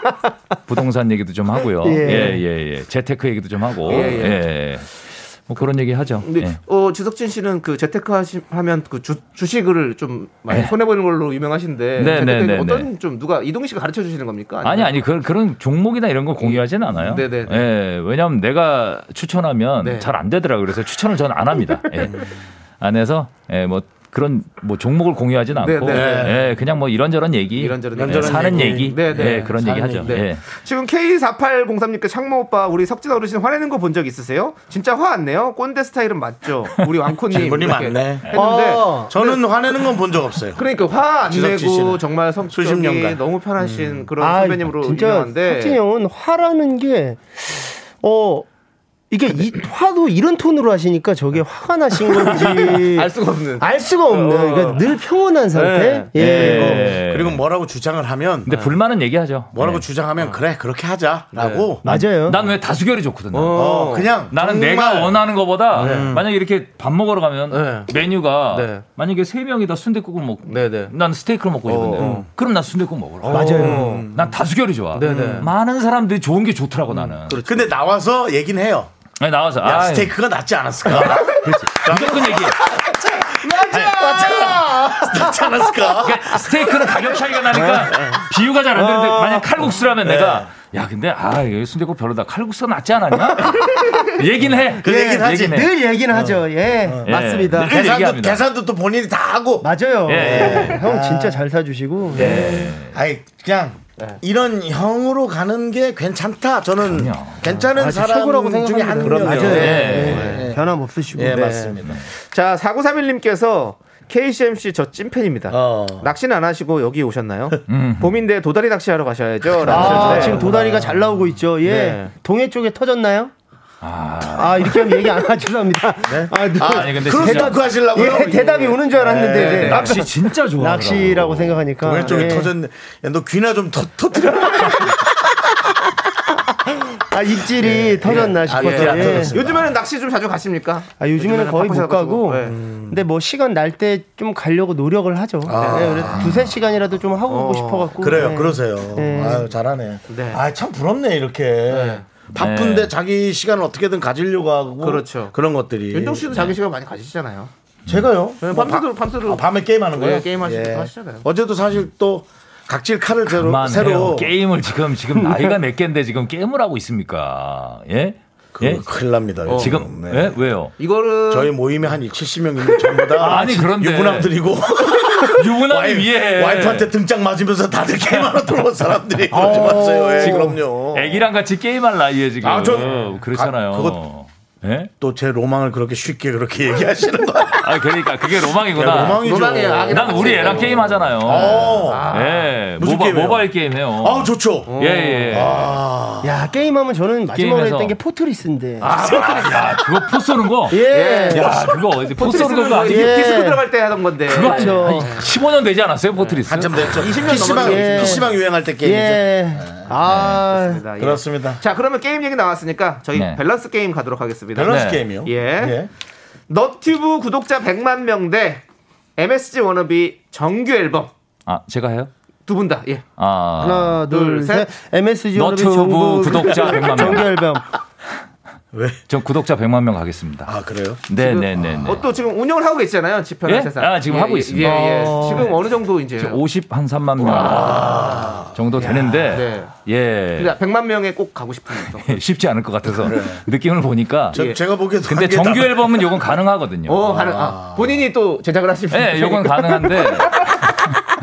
부동산 얘기도 좀 하고요. 예. 예, 예, 예. 재테크 얘기도 좀 하고. 예, 예, 예. 뭐 그런 얘기 하죠. 근데 예. 어 지석진 씨는 그 재테크 하시, 하면 그 주, 주식을 좀 많이 네. 손해 보는 걸로 유명하신데 네, 재테크는 네, 네, 어떤 좀 누가 이동희 씨가 가르쳐 주시는 겁니까? 아니 아니 그런 그런 종목이나 이런 걸 공유하진 않아요. 네네. 예, 왜냐하면 내가 추천하면 네. 잘 안 되더라고 요 그래서 추천을 저는 안 합니다. 예. 안 해서 예, 뭐 그런 뭐 종목을 공유하진 않고 네네. 예, 그냥 뭐 이런저런 얘기, 이런저런 네. 예, 얘기. 사는 얘기. 얘기, 네네. 예, 그런 사는 얘기 하죠. 얘기. 네. 예. 지금 K4803님께 창모 오빠 우리 석진 어르신 화내는 거 본 적 있으세요? 진짜 화 안 내요? 꼰대 스타일은 맞죠? 우리 왕코님 질문이 이렇게 많네. 했는데 어, 저는 근데 화내는 건 본 적 없어요. 그러니까 화 안 지석진 내고 씨는. 정말 수십 성격이 년간. 음. 너무 편하신 그런 아, 선배님으로 진짜 유명한데 석진이 형은 화라는 게어 이게 이 화도 이런 톤으로 하시니까 저게 화가 나신 건지 알 수가 없는. 알 수가 없는 그러니까 늘 평온한 네. 상태. 예. 예. 그리고, 그리고 뭐라고 주장을 하면 아. 근데 불만은 얘기하죠. 예. 뭐라고 주장하면 그래 그렇게 하자라고 네. 맞아요. 난 왜 다수결이 좋거든요. 어, 그냥 나는 정말- 내가 원하는 것보다 네. 만약에 이렇게 밥 먹으러 가면 메뉴가 만약에 세 명이 다순댓국을 먹고 네, 난 스테이크를 어. 먹고 싶은데 그럼 난순댓국 먹으러 가. 맞아요. 난 다수결이 음. 좋아. 어. 음. 네네. 많은 사람들이 좋은 게 좋더라고 나는. 그렇죠. 근데 나와서 얘긴 해요. 아니, 나와서 야, 아이. 스테이크가 낫지 않았을까? 무조건 얘기. 낫지 않았을까? 그러니까 스테이크는 가격 차이가 나니까 네, 비유가 잘 안 어. 되는데 만약 칼국수라면 내가 야 근데 아 여기 순댓국 별로다 칼국수가 낫지 않았냐? 얘긴 해. 그 얘긴 하지. 얘긴 해. 늘 얘긴 하죠. 예. 예. 맞습니다. 늘 계산도- 얘기합니다. 계산도 또 본인이 다 하고. 맞아요. 예. 예. 형 진짜 잘 사주시고. 예. 아니 그냥 네. 이런 형으로 가는 게 괜찮다. 저는 괜찮은 아주 사람 최고라고 중에 생각합니다. 한 그럼요. 명이에요. 맞아요. 네. 예. 예. 변함없으시고. 예, 네. 맞습니다. 자, 4931님께서 KCMC 저 찐팬입니다. 어. 낚시는 안 하시고 여기 오셨나요? 봄인데 도다리 낚시하러 가셔야죠. 라고 아, 하셨는데. 지금 도다리가 잘 나오고 있죠. 예. 네. 동해 쪽에 터졌나요? 아, 이렇게 하면 얘기 안 하죠. 죄송합니다. 아, 누- 아니, 근데 그런 진짜- 토크 하시려고요? 네. 예, 대답이 오는 줄 알았는데. 예. 네. 낚시 진짜 좋아하더라고. 낚시라고 생각하니까. 그러니까, 동해 예. 쪽에 터졌네. 야, 너 귀나 좀 터, 터뜨려. 아, 입질이 터졌나 싶어서. 아, 예. 네. 아, 요즘에는 낚시 좀 자주 가십니까? 네. 아, 요즘에는 거의 못 가고. 근데 뭐 시간 날 때 좀 가려고 노력을 하죠. 아. 네, 그래서 두세 시간이라도 좀 하고 오고 싶어갖고. 예. 그래요, 네. 그러세요. 네. 아유, 잘하네. 아, 참 부럽네, 이렇게. 바쁜데 네. 자기 시간을 어떻게든 가지려고 하고. 그렇죠. 그런 것들이. 윤정 씨도 자기 시간 많이 가지시잖아요. 뭐 제가요? 네, 밤- 밤새도록 밤새도록 아, 밤에 게임하는 거예요? 네, 게임하시는 거 하시잖아요. 어제도 사실 또 각질 칼을 새로 그만해요. 새로 게임을 지금 지금 나이가 몇 갠데 지금 게임을 하고 있습니까? 예? 예? 그 큰일 납니다. 네. 어, 지금 예? 왜요? 이거를 저희 모임에 한 70명 있는 전부 다 아니, 그런데. 유부남들이고 유부남이 위해 와이프한테 등짝 맞으면서 다들 게임하러 들어온 사람들이 아, 그러지 마세요. 예, 지금 그럼요. 애기랑 같이 게임할 나이에 지금 어, 아, 저- 그렇잖아요. 아, 그거- 예? 또 제 로망을 그렇게 쉽게 그렇게 얘기하시는 거 아 그러니까 그게 로망이구나. 야, 로망이죠. 로망이에요. 아기랑 난 우리 같이 애랑 해요. 게임 하잖아요. 어. 예, 무슨 모바, 게임이에요? 모바일 게임 해요. 아우, 아, 좋죠. 예, 예. 야, 게임하면 저는 마지막으로 게임에서- 했던 게 포트리스인데. 아, 야, 그거 포 쏘는 거? 예. 야, 그거 어디 포 쏘는 거 아니에요? 디스크 들어갈 때 하던 건데. 네, 그거 아니, 15년 되지 않았어요, 포트리스? 예. 네, 한참 됐죠. 예. 20년 아, PC방, 넘었네요. PC방 유행할 때 게임이죠. 예. 아. 예. 네. 그렇습니다. 자, 그러면 게임 얘기 나왔으니까 저희 네. 밸런스 게임 가도록 하겠습니다. 밸런스 네. 게임이요? 예. 너튜브 구독자 100만 명 대 MSG 워너비 정규 앨범 아, 제가 해요? 두 분 다. 예. 아. 하나, 둘, 셋. MSG 너튜브 워너비 정부 구독자 100만 명. 정규 앨범. 왜? 전 구독자 100만 명 가겠습니다. 아 그래요? 네네네. 어, 또 지금 운영을 하고 계시잖아요. 지표는 예? 세상. 아, 지금 예, 하고 예, 있습니다. 예, 예. 어. 지금 어느 정도 이제 50한 3만 명 정도 네. 되는데 예 100만 명에 꼭 가고 싶은 거. 쉽지 않을 것 같아서 느낌을 보니까 예. 저- 제가 보기에도 근데 한 개 정규 남았- 앨범은 요건 가능하거든요. 어, 가능. 아, 본인이 또 제작을 하시면 예, 요건 가능한데